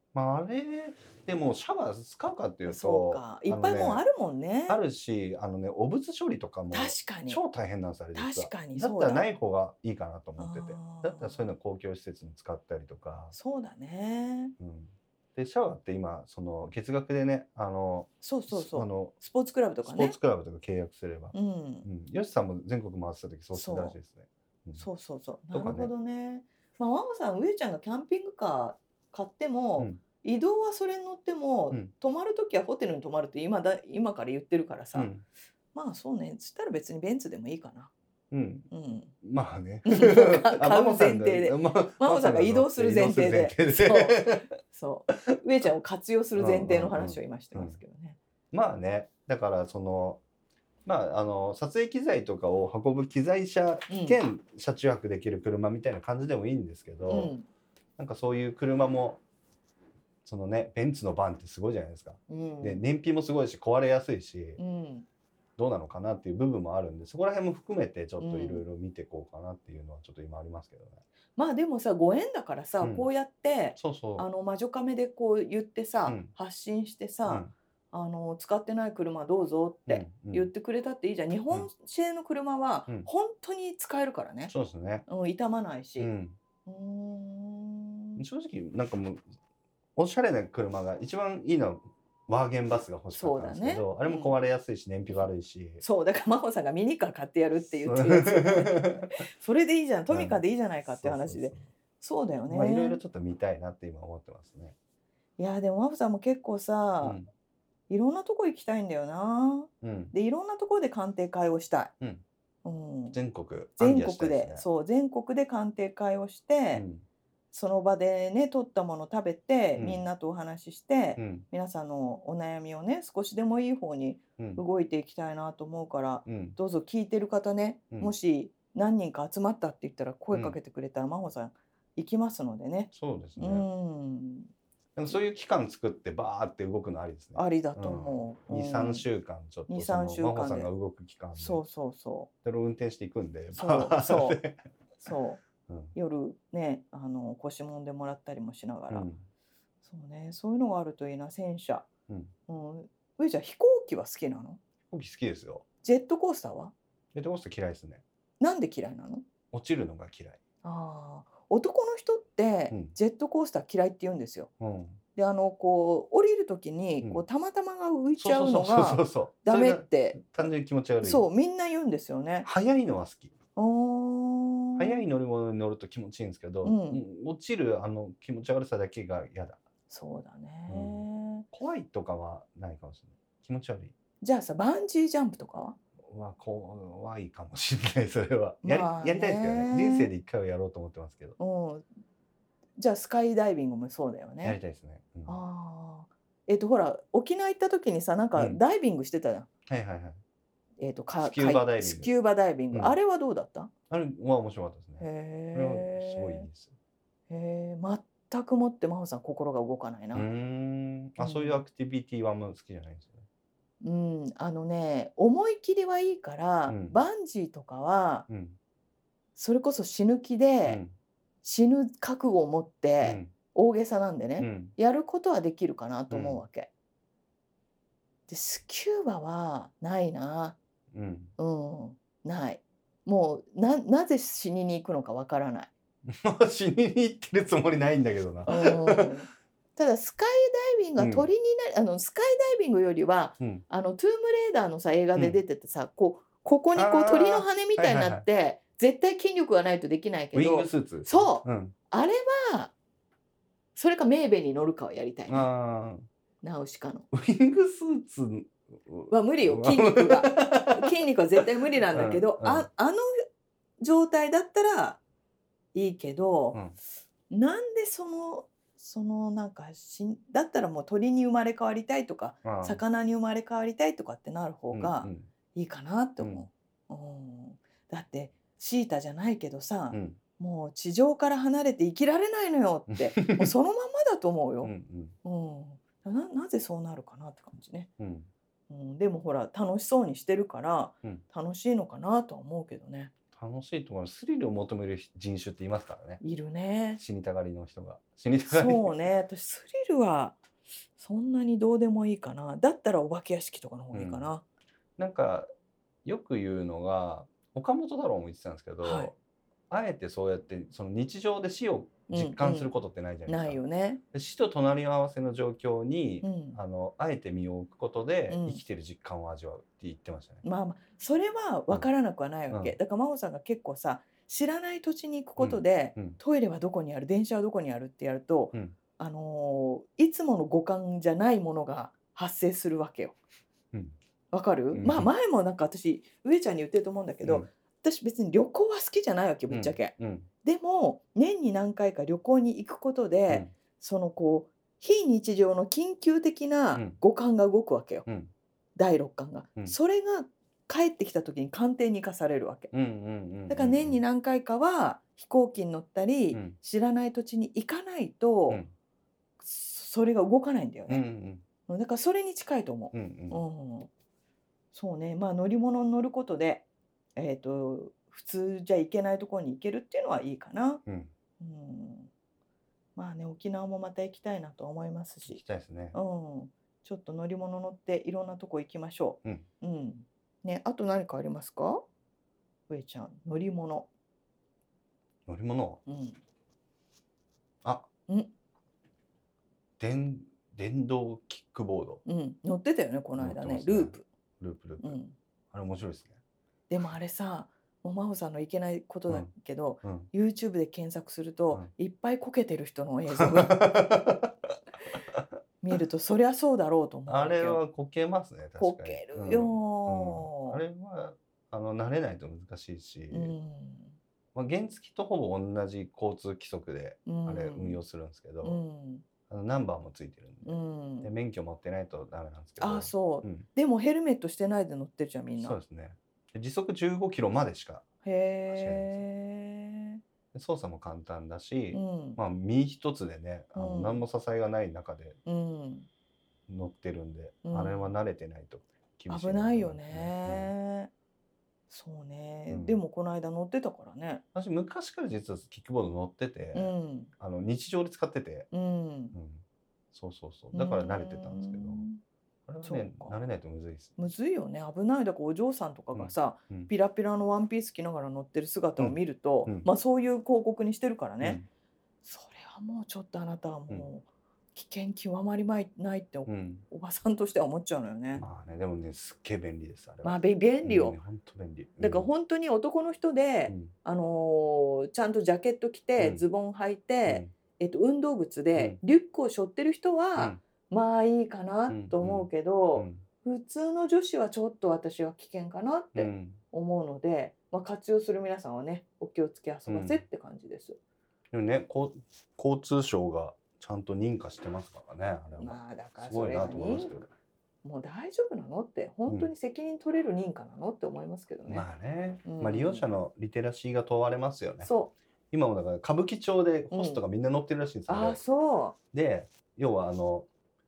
まあ、あれでもシャワー使うかっていうとそうかいっぱいもうあるるもんねあるしあのね汚物処理とかも確かに超大変なんですあれ実は確かにだそっうただらない方がいいかなと思っててあーだったらそういうの公共施設に使ったりとか、そうだねうん、でシャワーって今その月額でねあのそうそうそあうのスポーツクラブとかスポーねツクラブとか契約すれば、ううんんよしさんも全国回ってた時そうしてたらしいですねうんそうそうそう。となかるねほどね。まあ、ワンコさん、上ちゃんがキャンピングカー買っても、うん移動はそれに乗っても、うん泊まるときはホテルに泊まるって今だ今から言ってるからさ、うんまあそうね、そしたら別にベンツでもいいかな。うん、うん。まあ ねか あ マモさんが買う前提でまマモさんが移動する前提で移動する前提でそう。上ちゃんを活用する前提の話を今してますけどね。 まあねだからそのまああの撮影機材とかを運ぶ機材車うん兼車中泊できる車みたいな感じでもいいんですけど、うん。なんかそういう車もそのねベンツのバンってすごいじゃないですか、うん。で燃費もすごいし壊れやすいし、うん。どうなのかなっていう部分もあるんでそこら辺も含めてちょっといろいろ見ていこうかなっていうのはちょっと今ありますけどね。まあでもさ、ご縁だからさ、うんこうやって、そうそあの魔女カメでこう言ってさ、うん発信してうさ、あの使ってない車どうぞって、うんうん言ってくれたっていいじゃん日本製の車はうん本当に使えるからね、そうですね、うん、傷まないし、う、うんーん、正直なんかもうおしゃれな車が一番いいのはワーゲンバスが欲しかったんですそけうど、あれも壊れやすいし燃費悪いし、そうだから真帆さんがミニカー買ってやるって言ってるやつ、 それでいいじゃんトミカでいいじゃないかって話で、そうだよね、まあいろいろちょっと見たいなって今思ってますね、いやでも真帆さんも結構うさ、んいろんなとこ行きたいんだよなうん、でいろんなところで鑑定会をしたい、うん全国全国でそうそう全国で鑑定会をして、んその場でね取ったもの食べて、うんみんなとお話しして、うん皆さんのお悩みをね少しでもいい方にうん動いていきたいなと思うから、うんどうぞ聞いてる方ね、うんもし何人か集まったって言ったら声かけてくれたら、真帆さん行きますのでね。そうですうね、ん、なんかそういう期間作ってバーって動くのありですねありだと思う。二うん三週間ちょっと二その三週間で真帆さんが動く期間でそうそうそそれを運転していくんでそうバーってそううそううん夜ねあの腰もんでもらったりもしながうら、んそうねそういうのがあるといいな戦車、うんうん上ちゃん飛行機は好きなの飛行機好きですよ。ジェットコースターはジェットコースター嫌いですね。なんで嫌いなの落ちるのが嫌い。あー男の人ってうんジェットコースター嫌いって言うんですよ。うん。であのこう降りる時にこううんたまたまが浮いちそゃううそのうそうそがうそう。ダメっそれがて単純に気持ち悪い。そうみんな言うんですよね。速いのは好き。速早い乗り物に乗ると気持ちいいんですけど、うんうん落ちるあの気持ち悪さだけが嫌だ。そうだね、う怖いとかはないかもしれない。気持ち悪い。じゃあさバンジージャンプとかはは怖いかもしれないそれはやり,、まあねやりたいですけどね人生で一回はやろうと思ってますけど、うんじゃあスカイダイビングもそうだよやりね。たいですね、うんはあーえっとほら沖縄行った時にさなんかうんダイビングしてたじゃん。いはいはいえっとかスキューバダイ海ビングスキューバダイビング、うんあれはどうだったあれは面白かったですねへこれはすごいいいですえー、全くもって真帆さん心が動かないな、うーうんんうあんそういうアクティビティはあんま好きじゃないんですよねあのね思い切りはいいから、うんバンジーとかはうんそれこそ死ぬ気うで、ん死ぬ覚悟を持って、大げさなんでね、うんうんやることはできるかなと思ううんわけ、でスキューバはないなうん うんないもうななぜ死にに行くのかわからない、死にに行ってるつもりないんだけどうなん ただスカイダイビングは鳥になり、あのスカイダイビングよりはうんあのトゥームレーダーのさ映画うでん出てたさ、こうここにこあうー鳥の羽みたいにはいはないはいって、絶対筋力がないとできないけウィンどグスーツ、そううん、あれはそれかメーベに乗るかをやりたいなあーナウシカのウィングスーツは無理よ筋肉 が筋肉は絶対無理なんだけど、うんうんああの状態だったらいいけど、なんでそのそのなんかしんだったらもう鳥に生まれ変わりたいとかあー魚に生まれ変わりたいとかってなる方うんが、うんいいかなって思う、うんだってシータじゃないけどさ、うんもう地上から離れて生きられないのよって もうそのまんまだと思ううよ、んうんななぜそうなるかなって感じね、うんうん、でもほら楽しそうにしてるから、うん楽しいのかなとは思うけどね楽しいところスリルを求める人種っていますからねいる ね死にたがりの人が死にたがりそうね私スリルはそんなにどうでもいいかなだったらお化け屋敷とかの方がいいかな、なんかよく言うのが岡本太郎も言ってたんですけど、はいあえてそうやってその日常で死を実感することってないじゃなないでいすか、よね、で死と隣り合わせの状況に、うん、あのあえて身を置くことでうん生きてる実感を味わうって言ってましたね。まあまあそれは分からなくはないわけ、うんだから真帆さんが結構さ知らない土地に行くことで、うんうんトイレはどこにある電車はどこにあるってやると、うんあのーいつもの五感じゃないものが発生するわけよ。うんわかる、んまあ前もなんか私上ちゃんに言ってると思うんだけど、私別に旅行は好きじゃないわけぶっちゃけ、うん、うんでも年に何回か旅行に行くことで、そのこう非日常の緊急的うなん五感が動くわけよ、うん第六感が、うんそれが帰ってきた時に鑑定に生かされるわけ、うんうんうんうんだから年に何回かは飛行機に乗ったり、うん知らない土地に行かないと、うんそれが動かないんだようんうね、んだからそれに近いと思う、うんうんうんそうねまあ乗り物に乗ることで、えー、と普通じゃ行けないところに行けるっていうのはいいかな、うんうん、まあね沖縄もまた行きたいなと思います行きし、たいですねう。ん、ちょっと乗り物乗っていろんなとこ行きましょう、うんね、あと何かありますか上ちゃん乗り物、乗り物うん、あうん電電動キックボードうん、乗ってたよねこの間乗ってまねしたねループ、ループループ、うん、あれ面白いですね。でもあれさもう真帆さんのいけないことだけど、うん YouTube で検索すると、いっぱいこけてる人の映像 が見るとそりゃそうだろうと思うあわけれよはこけますね。確かにこけるうんよ、うんあれはあの慣れないと難しいし、うんまあ原付とほぼ同じ交通規則でうんあれ運用するんですけど、うんあのナンバーもついてるんで,、うんで免許持ってないとダメなんですけど。あそう、うんでもヘルメットしてないで乗ってるじゃんみんなそうですね。で時速15キロまでしかへで操作も簡単だしえ、うん、まあ身一つでね、あうのん何も支えがない中でうん、乗ってるんで、うんあれは慣れてないと厳しい危なないよね、うんそうね、うんでもこの間乗ってたからね私昔から実はキックボード乗ってて、うんあの日常で使ってて、うんうんそうそうそうだから慣れてたんですけど、うんああれはねそうか慣れないとむずいです。むずいよね危ないだからお嬢さんとかがさ、うんうんピラピラのワンピース着ながら乗ってる姿を見ると、うんうんまあそういう広告にしてるからね、それはもうちょっとあなたはもう危険極まりまいないってお,、うん。うん。ばさんとしては思っちゃうのよね。まあねでもねすっげえ便利ですあれは。まあべ便利うをん。本当便利。だからん本当に男の人で、うんあのーちゃんとジャケット着て、うんズボン履いて、えっと、運動靴で、リュックを背負ってる人うんは、まあいいかなと思うけうど、ん普通の女子はちょっと私は危険かなっうてん思うので、まあ、活用する皆さんはねお気をつけ遊ばせうっんて感じです。でもねこう交通省がちゃんと認可してますからねあれは。まあだからすそごいれながと思います認けど。もう大丈夫なのって本当に責任取れる認可なのって思いますけどね。まあね、うんまあ利用者のリテラシーが問われますよね。そう今もだから歌舞伎町でホストがみんな乗ってるらしいんですよね。ああそで要はあの